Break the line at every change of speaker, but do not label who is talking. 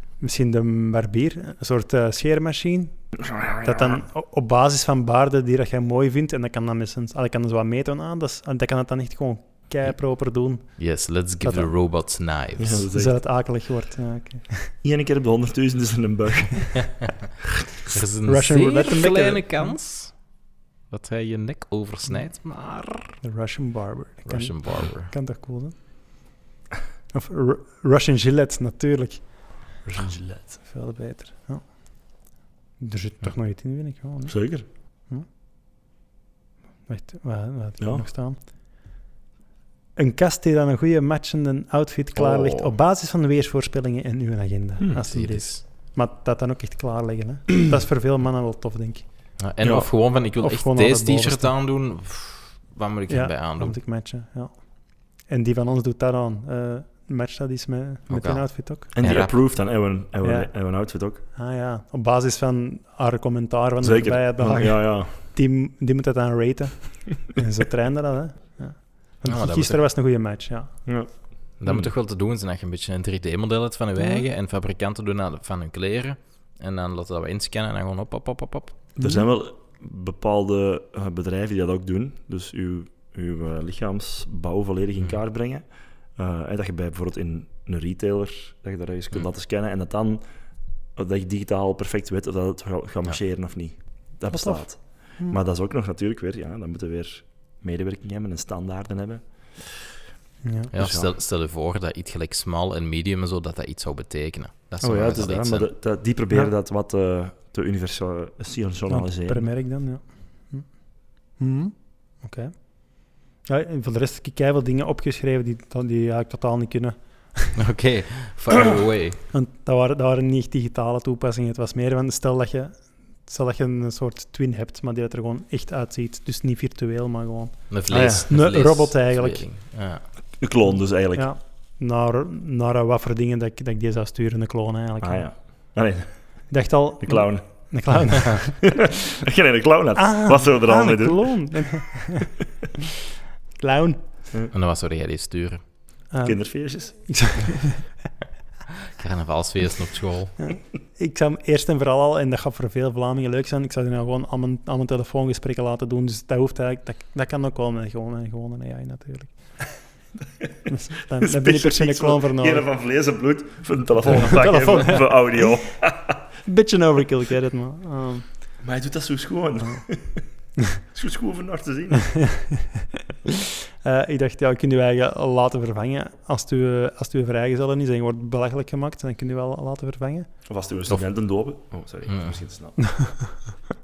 Misschien de barbier, een soort eh, scheermachine. Dat dan o- op basis van baarden die dat jij mooi vindt, en dat kan dan met zijn, ah, dat kan dus wat meten aan, dat, is- ah, dat kan het dan echt gewoon keiproper doen,
Yes, let's give
Dat
the
dan.
robots
Ja,
knives.
dat is
zodat
echt...
het akelig wordt. Ja, oké.
Eén keer op de honderdduizend is er een bug.
Er is een
Russian
zeer
roulette een beetje-
kleine kans dat hij je nek oversnijdt,
Hmm.
maar...
De Russian barber. Dat kan,
Russian barber.
kan toch cool zijn? Of Ru- Russian Gillette, natuurlijk. Veel beter. Ja. Er zit toch nog iets in, vind ik gewoon. hè.
Zeker.
Wacht, waar, waar had ik
Ja.
nog staan? Een kast die dan een goede matchende outfit klaar ligt
Oh.
op basis van de weersvoorspellingen en uw agenda.
Hmm,
als die
Hier
is.
is.
Maar dat dan ook echt klaar liggen. Hè? dat is voor veel mannen wel tof, denk ik.
Ja, en
Ja.
of gewoon van, ik wil
Of
echt
gewoon aan
deze
het bovenste.
t-shirt aandoen. Pff, wat moet ik erbij
dat
aandoen?
moet ik matchen. Ja. En die van ons doet dat aan. Eh match dat is met, met
Ook al.
een outfit ook.
En
Ja,
die
rap.
approved dan Ewan, Ewan,
Ja.
Ewan outfit ook.
Ah ja, op basis van haar commentaar van de
Zeker.
voorbije
Ja,
dagen.
ja. ja.
Die, die moet dat dan raten. en ze trainen dat, hè. Ja. Want
maar dat moet
gisteren was een goede match, ja.
Dat moet toch wel te doen zijn dat je een beetje een 3D-model hebt van je eigen en fabrikanten doen dat van hun kleren. En dan laten we dat inscannen en dan gewoon op, op, op, op, op.
Er zijn wel bepaalde eh, bedrijven die dat ook doen. Dus uw, uw eh, lichaamsbouw volledig in kaart brengen. Eh, en dat je bij bijvoorbeeld in een retailer, dat je daar eens kunt laten scannen en dat dan, dat je digitaal perfect weet of dat het ga- gaat marcheren of niet. Dat bestaat.
Mm.
Maar dat is ook nog natuurlijk weer, ja, dan moeten we weer medewerking hebben en standaarden hebben.
ja.
Ja,
Dus ja.
stel, stel je voor dat iets gelijk small en medium en zo, dat dat iets zou betekenen. Dat zou
Oh ja,
wel
het is
eens al
dat,
iets
maar
zijn.
dat, dat- die proberen
Ja.
dat wat eh, te
Ja, Per
universaliseren.
merk dan, ja. Hm.
Mhm.
Hm. Oké. Ja, en voor de rest heb ik veel dingen opgeschreven die, die eigenlijk totaal niet kunnen.
Oké, far away.
Want dat waren, dat waren niet digitale toepassingen. Het was meer van, stel dat je, stel dat je een soort twin hebt, maar die het er gewoon echt uitziet. Dus niet virtueel, maar gewoon...
Een vlees.
Ah ja, een
vlees-
robot eigenlijk.
vleesing. Ja.
Een kloon dus eigenlijk.
Ja, naar, naar eh, wat voor dingen dat ik, dat ik die zou sturen, een clone eigenlijk.
Ah ja. Ah, nee,
Ik dacht al...
de clown.
Een clown.
Dat je een clown had.
Ah,
wat zullen we er al
ah,
mee
een
doen?
clown. clown.
En dan was zou jij die sturen?
Ah,
Kinderfeestjes.
ik zou-
Carnavalsfeesten op school.
Ik zou hem eerst en vooral al, en dat gaat voor veel Vlamingen leuk zijn, ik zou die nou gewoon aan mijn, aan mijn telefoongesprekken laten doen. Dus dat hoeft eigenlijk, dat, dat kan ook wel met gewoon, een- gewoon een AI natuurlijk. Dus dan, dan ben je per se een clown voor
Geen
nodig.
van vlees en bloed, voor een telefoon te pakken,
Telefoon,
voor, voor audio.
Beetje een overkill, ik weet het maar. Ehm,
Maar hij doet dat zo schoon. is goed schoon van naar te zien.
eh, ik dacht, ja, kun je eigen laten vervangen. Als het uw- als het uw vrijgezellen is en je wordt belachelijk gemaakt, dan kun je wel laten vervangen.
Of als hij een studenten dopen. Oh, sorry,
Ja.
misschien te snel.